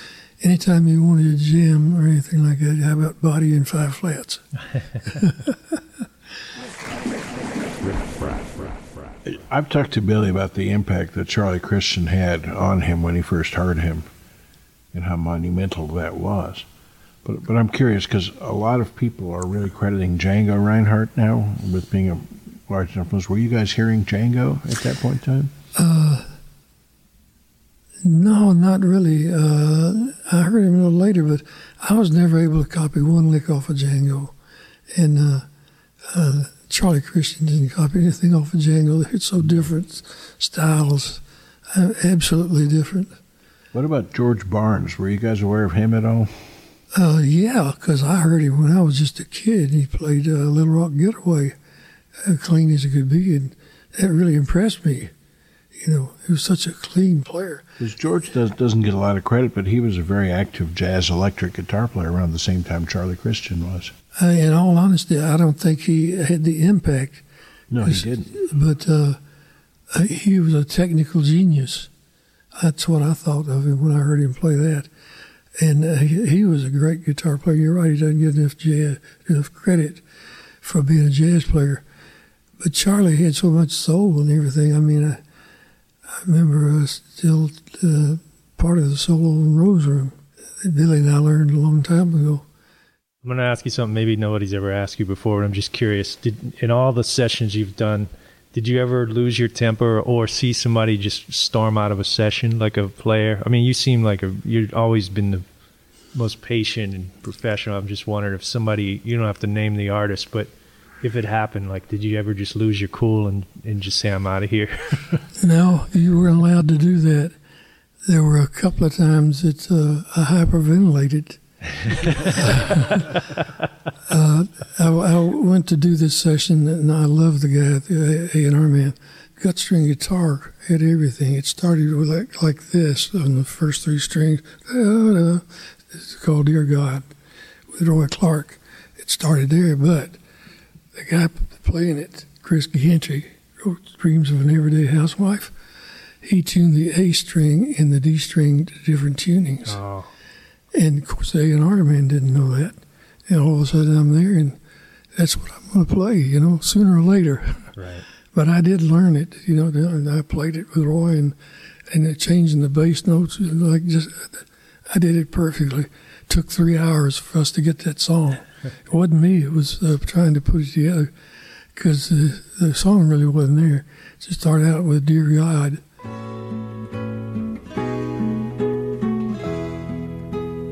anytime you wanted a jam or anything like that, how about Body and Five Flats? I've talked to Billy about the impact that Charlie Christian had on him when he first heard him and how monumental that was. But, but I'm curious because a lot of people are really crediting Django Reinhardt now with being a large influence. Were you guys hearing Django at that point in time? Uh, no, not really. Uh, I heard him a little later, but I was never able to copy one lick off of Django. And uh, uh, Charlie Christian didn't copy anything off of Django. They're so different styles, uh, absolutely different. What about George Barnes? Were you guys aware of him at all? Uh, yeah, because I heard him when I was just a kid. He played uh, Little Rock Getaway, uh, clean as he could be, and that really impressed me. You know, he was such a clean player. Because George does, doesn't get a lot of credit, but he was a very active jazz electric guitar player around the same time Charlie Christian was. Uh, in all honesty, I don't think he had the impact No, he didn't. But uh, uh, he was a technical genius. That's what I thought of him when I heard him play that. And uh, he, he was a great guitar player. You're right; he doesn't get enough jazz, enough credit for being a jazz player. But Charlie had so much soul and everything. I mean, I, I remember uh, still uh, part of the solo Rose Room that Billy and I learned a long time ago. I'm going to ask you something maybe nobody's ever asked you before, but I'm just curious. Did in all the sessions you've done, did you ever lose your temper or see somebody just storm out of a session like a player? I mean, you seem like a you've always been the most patient and professional. I'm just wondering if somebody you don't have to name the artist, but if it happened, like did you ever just lose your cool and, and just say I'm out of here? No, you weren't allowed to do that. There were a couple of times that uh, I hyperventilated. uh, I, I went to do this session, and I love the guy, the A and R man. Gut string guitar had everything. It started with like, like this on the first three strings. It's called "Dear God" with Roy Clark. It started there, but the guy playing it, Chris Gantry, wrote "Dreams of an Everyday Housewife." He tuned the A string and the D string to different tunings. Oh. And of course, the A&R man didn't know that. And all of a sudden, I'm there, and that's what I'm going to play, you know, sooner or later. Right. But I did learn it, you know, and I played it with Roy, and and changing the bass notes, like just, I did it perfectly. Took three hours for us to get that song. it wasn't me; it was uh, trying to put it together because the, the song really wasn't there. It just started out with "Dear God."